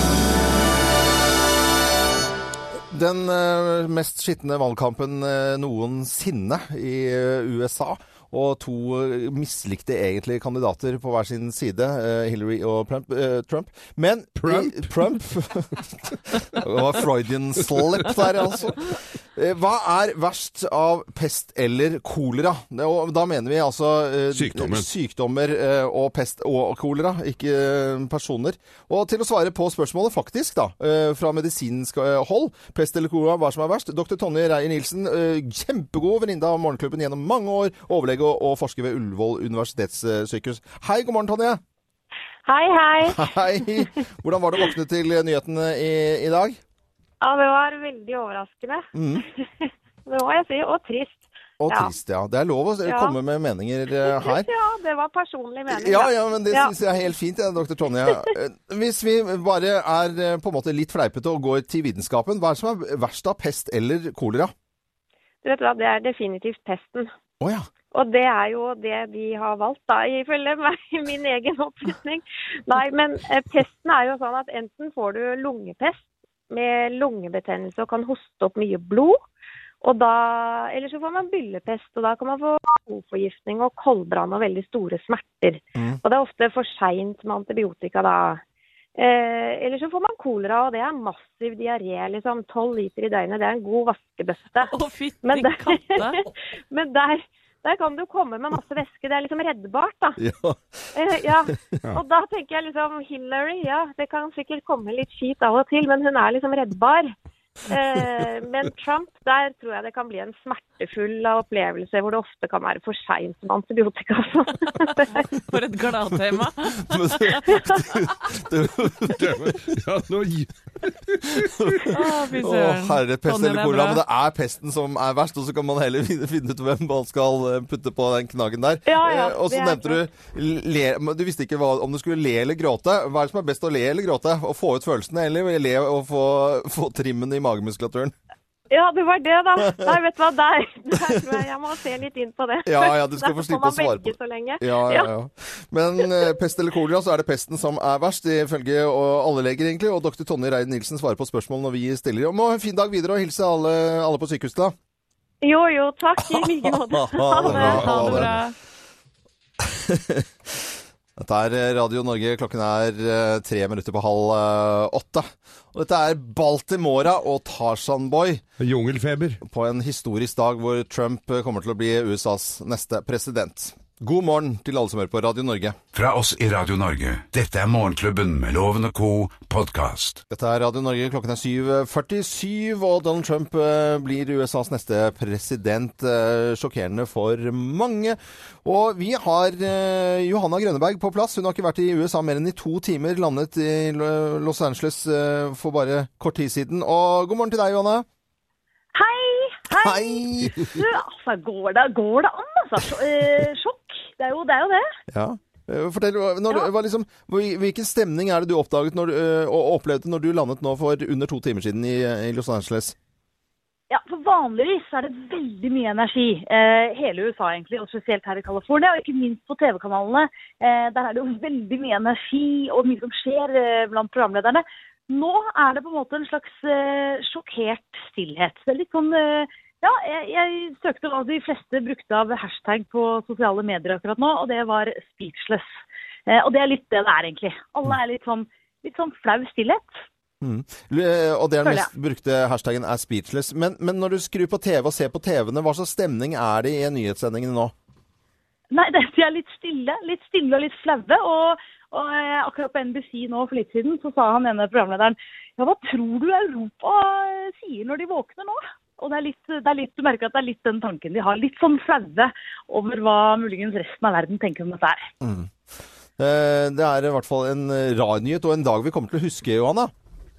Den eh, mest skitne valgkampen eh, noensinne i eh, USA. Og to eh, mislikte egentlig kandidater på hver sin side, eh, Hillary og Trump. eh, Trump. Men Trump? Trump. det var Freudian slip der, altså. Hva er verst av pest eller kolera? Da mener vi altså sykdommer. Sykdommer og pest og kolera, ikke personer. Og til å svare på spørsmålet faktisk, da, fra medisinsk hold, pest eller kolera, hva som er verst, dr. Tonje Reier-Nielsen, eh, kjempegod venninne av Morgenklubben gjennom mange år, overlege og, og forsker ved Ullevål universitetssykehus. Hei, god morgen, Tonje. Hei, hei. Hei. Hvordan var det å våkne til nyhetene i, i dag? Ja, det var veldig overraskende. Mm. Det må jeg si, og trist. Og Ja. trist, ja. Det er lov å Ja. komme med meninger eh, her. Ja, det var personlig mening. Ja, ja, men det Ja. syns jeg er helt fint, ja, dr. Tonje. Eh, Hvis vi bare er eh, på en måte litt fleipete og går til vitenskapen, hva er det som er verst av pest eller kolera? Du vet hva, det er definitivt pesten. Å ja. Og det er jo det de har valgt, da, ifølge meg, min egen oppfatning. Nei, men eh, pesten er jo sånn at enten får du lungepest med lungebetennelse og kan hoste opp mye blod. Og da, eller så får man byllepest, og da kan man få blodforgiftning og koldbrann og veldig store smerter. Mm. Og det er ofte for seint med antibiotika da. Eh, eller så får man kolera, og det er massiv diaré. liksom 12 liter i døgnet. Det er en god vaskebøtte. Å, fytti Men der- Men der, der kan du komme med masse væske. Det er liksom reddbart, da. Ja. Eh, ja. Og da tenker jeg liksom Hillary, ja, det kan sikkert komme litt skit av og til, men hun er liksom reddbar. Eh, men Trump, der tror jeg det kan bli en smertefull opplevelser, hvor det ofte kan være for seint med antibiotika. For et gladtema. ja, nå Å, herre, pest eller er kolera. Men det er pesten som er verst, og så kan man heller finne, ut hvem man skal eh, putte på den knaggen der. Ja, ja, Eh, og så nevnte du le, Du visste ikke hva, om du skulle le eller gråte. Hva er det som er best å le eller gråte? Å få ut følelsene, eller le og få, få trimmen i magemuskulaturen? Ja, det var det, da. Nei, vet du hva, der, der tror jeg jeg må se litt inn på det. Ja, ja, du skal få slippe å svare på velge så lenge. Ja, ja, ja. Men eh, pest eller kolera, så er det pesten som er verst, ifølge alle leger, egentlig. Og dr. Tonje Rein Nilsen svarer på spørsmål når vi stiller. Og en fin dag videre, og hilse alle, alle på sykehuset, da. Jo, jo, takk i like måte. Ha det bra. Dette er eh, Radio Norge. Klokken er eh, tre minutter på halv eh, åtte. Og dette er Baltimora og Tarzan Boy. Jungelfeber. På en historisk dag hvor Trump kommer til å bli USAs neste president. God morgen til alle som hører på Radio Norge. Fra oss i Radio Norge. Dette er Morgenklubben med Loven og co. podkast. Dette er Radio Norge. Klokken er 7.47, og Donald Trump eh, blir USAs neste president. Eh, Sjokkerende for mange. Og vi har eh, Johanna Grønneberg på plass. Hun har ikke vært i USA mer enn i to timer. Landet i Los Angeles for bare kort tid siden. Og god morgen til deg, Johanna. Hei! Hei! Du, altså, går det, går det an, altså? Eh, Sjokk. Det er jo det. Er jo det. Ja. Eh, Fortell, når, ja. liksom, hvilken stemning er det du oppdaget når, eh, og opplevde når du landet nå for under to timer siden i, i Los Angeles? Ja, for Vanligvis er det veldig mye energi. Eh, hele USA egentlig, og spesielt her i California. Og ikke minst på TV-kanalene. Eh, der er det jo veldig mye energi og mye som skjer eh, blant programlederne. Nå er det på en måte en slags eh, sjokkert stillhet. Det er litt sånn eh, Ja, jeg, jeg søkte hva de fleste brukte av hashtag på sosiale medier akkurat nå, og det var 'speechless'. Eh, og det er litt det det er, egentlig. Alle er litt sånn, litt sånn flau stillhet. Mm. Eh, Og det er den mest brukte hashtaggen er speechless. Men, men når du skrur på TV og ser på TV-ene, hva slags stemning er det i nyhetssendingene nå? Nei, det, de er litt stille. Litt stille og litt flaue. Og, og eh, akkurat på NBC nå for litt siden så sa han ene programlederen Ja, hva tror du Europa eh, sier når de våkner nå? Og det er litt, det er litt, du merker at det er litt den tanken de har. Litt sånn flaue over hva muligens resten av verden tenker om dette her. Mm. Eh, Det er i hvert fall en rar nyhet, og en dag vi kommer til å huske, Johanna.